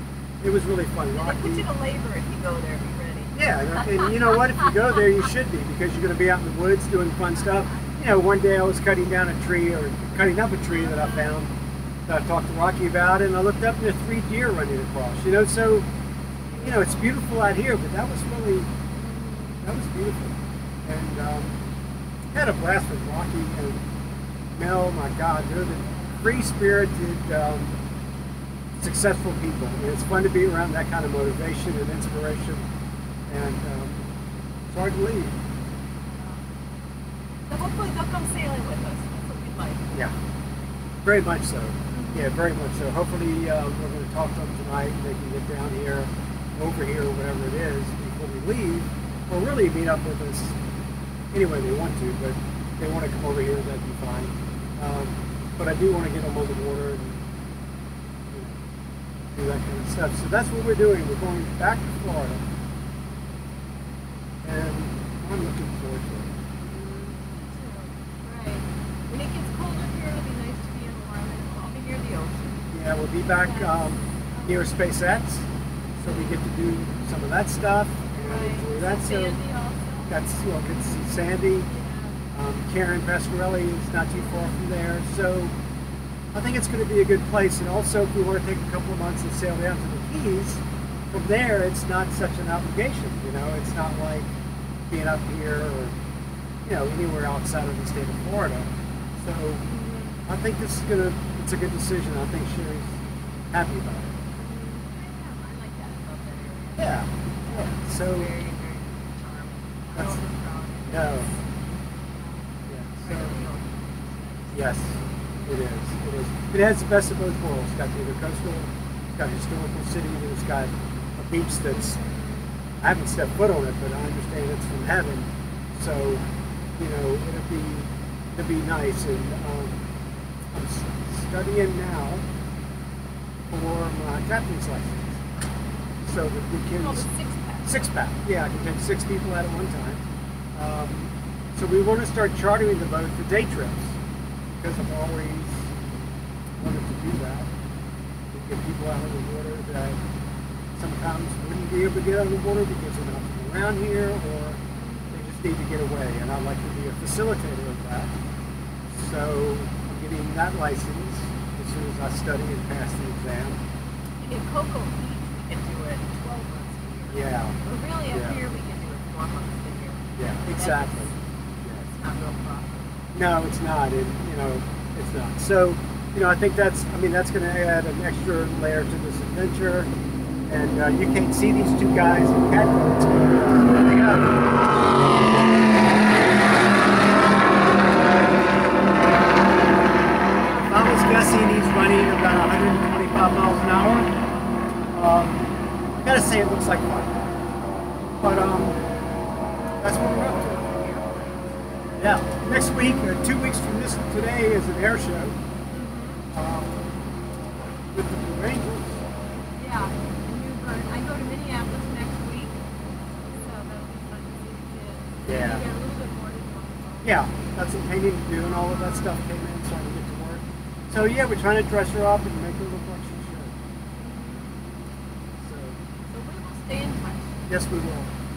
it was really fun. Rocky. put you to labor if you go there. Yeah, and, you know what? If you go there, you should be because you're going to be out in the woods doing fun stuff. You know, one day I was cutting down a tree or cutting up a tree that I found that I talked to Rocky about, and I looked up and there three deer running across. You know, so you know it's beautiful out here, but that was really that was beautiful, and um, had a blast with Rocky and Mel. My God, they're the free-spirited. Um, successful people. It's fun to be around that kind of motivation and inspiration. And um, it's hard to leave. So hopefully they'll come sailing with us. That's what we'd like. Yeah, very much so. Yeah, very much so. Hopefully, uh, we're going to talk to them tonight. They can get down here, over here, whatever it is, before we leave, or really meet up with us any way they want to. But if they want to come over here, that'd be fine. Um, but I do want to get them on the water and you know, do that kind of stuff. So that's what we're doing. We're going back to Florida, and I'm looking forward to. Right. When it gets colder here, it'll be nice to be in the warm and we'll be near the ocean. Yeah, we'll be back um, near SpaceX, so we get to do some of that stuff Right. enjoy that. So. That's look, it's Sandy. Yeah. Um, Karen Pasquarelli is not too far from there, so I think it's going to be a good place. And also, if we want to take a couple of months and sail down to the Keys, from there it's not such an obligation. You know, it's not like being up here or you know anywhere outside of the state of Florida. So I think this is gonna it's a good decision. I think Sherry's happy about it. I like that. I that area. Yeah. yeah. So Very, very That's- no. Yeah. So. Yes, it is. It is. It has the best of both worlds. It's got the intercoastal, it's got a historical city, and it's got a beach that's. I haven't stepped foot on it, but I understand it's from heaven. So, you know, it'll be it'll be nice. And um, I'm studying now for my captain's license, so that we can Oh, six pack. six pack. Yeah, I can take six people out at one time. Um, so we want to start chartering the boat for day trips because I've always wanted to do that. To get people out of the water that sometimes wouldn't be able to get out of the water because they're not from around here or they just need to get away. And I'd like to be a facilitator of that. So I'm getting that license as soon as I study and pass the exam. And in Cocoa Beach, we can do it 12 months a year. Yeah, But really up Yeah. here, we can do it four months a year. yeah, exactly. Yeah. It's not real profitable. No, it's not. It, you know, it's not. So, you know, I think that's. I mean, that's going to add an extra layer to this adventure. And uh, you can't see these two guys in go. If I was guessing, he's running about 125 miles an hour. Um, I gotta say, it looks like fun. But um, that's what we're up to. Yeah. Next week, or two weeks from this today, is an air show um, with the Blue Angels. Yeah. And you go, I go to Minneapolis next week, so that'll be fun to see the Yeah. Get a little bit more to. Yeah, got some painting to do, and all of that stuff came in, so I can get to work. So yeah, we're trying to dress her up and make her look like she should. So So we will stay in touch. yes, we will.